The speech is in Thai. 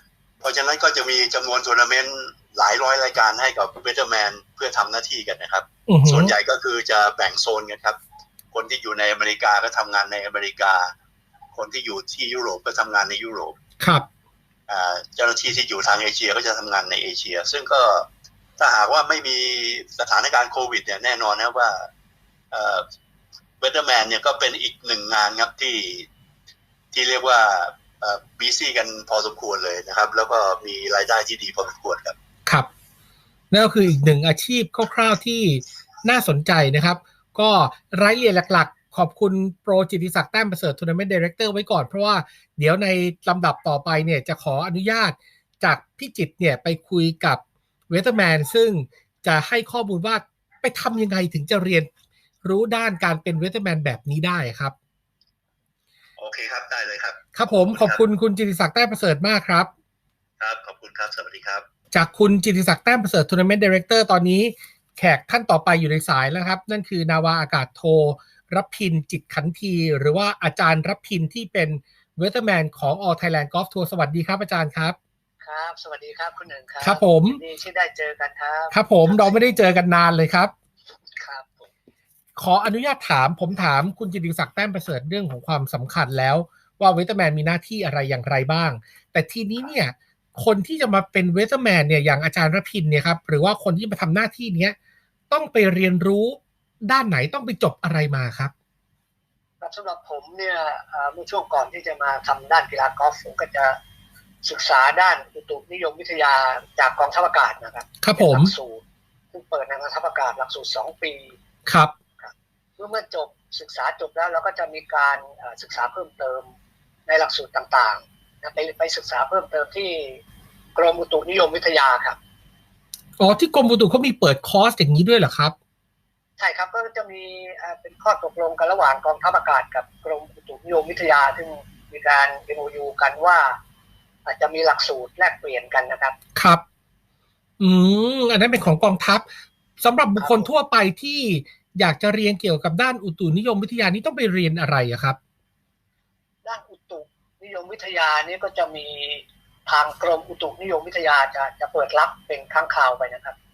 เพราะฉะนั้นก็จะมีจำนวนทัวร์นาเมนต์หลายร้อยรายการให้กับเวทเทอร์แมนเพื่อทำหน้าที่กันนะครับอือหืส่อวนใหญ่ก็คือจะแบ่งโซนกันครับ คนที่อยู่ในอเมริกาก็ทำงานในอเมริกา คนที่อยู่ที่ยุโรปก็ทำงานในยุโรปครับอ่าเจ้าหน้าที่ที่อยู่ทางเอเชียก็จะทำงานในเอเชีย ซึ่งก็ถ้าหากว่าไม่มีสถานการณ์โควิดเนี่ยแน่นอนนะว่าเวเดอร์แมนเนี่ยก็เป็นอีกหนึ่งงานครับที่ที่เรียกว่า บีซี่กันพอสมควรเลยนะครับ แล้วก็มีรายได้ที่ดีพอสมควรครับ ครับนั่นก็คืออีกหนึ่งอาชีพคร่าวๆที่น่าสนใจนะครับ ก็รายละเอียดหลักๆ ขอบคุณโปรจิติศักดิ์แต้มประเสริฐทัวร์นาเมนต์ดีเรคเตอร์ไว้ก่อน เพราะว่าเดี๋ยวในลำดับต่อไปเนี่ยจะขออนุญาตจากพี่จิตรเนี่ยไปคุยกับเวเ e อร์แมนซึ่งจะให้ข้อมูลว่าไปทำยังไงถึงจะเรียนรู้ด้านการเป็นเวเ e อร์แมนแบบนี้ได้ครับเคครับได้เลยครับ ครับผมขอบคุณคุณจิติศักดิ์แต้มประเสริฐมากครับ ครับขอบคุณครับสวัสดีครับ จากคุณจิติศักดิ์แต้มประเสริฐทัวร์นาเมนต์ดีเรคเตอร์ตอนนี้แขกท่านต่อไปอยู่ในสายแล้วครับ นั่นคือนาวาอากาศโทรับพินจิตขันที หรือว่าอาจารย์รับพินที่เป็นเวเ t อร์แมนของ All Thailand Golf Tour สวัสดีครับอาจารย์ครับ ครับ สวัสดีครับคุณหนึ่งครับ ครับผมยินดีที่ได้เจอกันครับ ครับผมเราไม่ได้เจอกันนานเลยครับ ครับผมขออนุญาตถามผมถามคุณจิติศักดิ์แต้มประเสริฐเรื่องของความสำคัญแล้ว ว่าเวเ t อร์แมนมีหน้าที่อะไรอย่างไรบ้าง แต่ทีนี้เนี่ยคนที่จะมาเป็นเวเ t อร์แมนเนี่ยอย่างอาจารย์รพินเนี่ยครับหรือว่าคนที่มาทำหน้าที่เนี้ยต้องไปเรียนรู้ด้านไหนต้องไปจบอะไรมาครับครับสำหรับผมเนี่ยเอ่อเมื่อช่วงก่อนที่จะมาทำด้านกีฬากอล์ฟผมก็จะศึกษาด้านอุตุนิยมวิทยาจากกองทัพอากาศนะครับ ครับผมเป็นหลักสูตรซึ่งเปิดในกองทัพอากาศหลักสูตรสองปีครับเมื่อเมื่อจบศึกษาจบแล้วเราก็จะมีการเอ่อศึกษาเพิ่มเติม ในหลักสูตรต่างๆนะไปไปศึกษาเพิ่มเติมที่กรมอุตุนิยมวิทยาครับอ๋อที่กรมอุตุเขามีเปิดคอร์สอย่างนี้ด้วยเหรอครับ ใช่ครับก็จะมีเอ่อเป็นข้อตกลงกันระหว่างกองทัพอากาศกับกรมอุตุนิยมวิทยา ซึ่งมีการ MOU กันว่า อาจจะมีหลักสูตรแลกเปลี่ยนกันนะครับ ครับ อืมอันนั้นเป็นของกองทัพสำหรับบุคคลทั่วไปที่อยากจะเรียนเกี่ยวกับด้านอุตุนิยมวิทยานี่ต้องไปเรียนอะไรอะครับด้านอุตุนิย มวิทยานี่ก็จะมีทางกรมอุตุนิยมวิทยาจะจะเปิดรับเป็นครั้งคราวไปนะครับ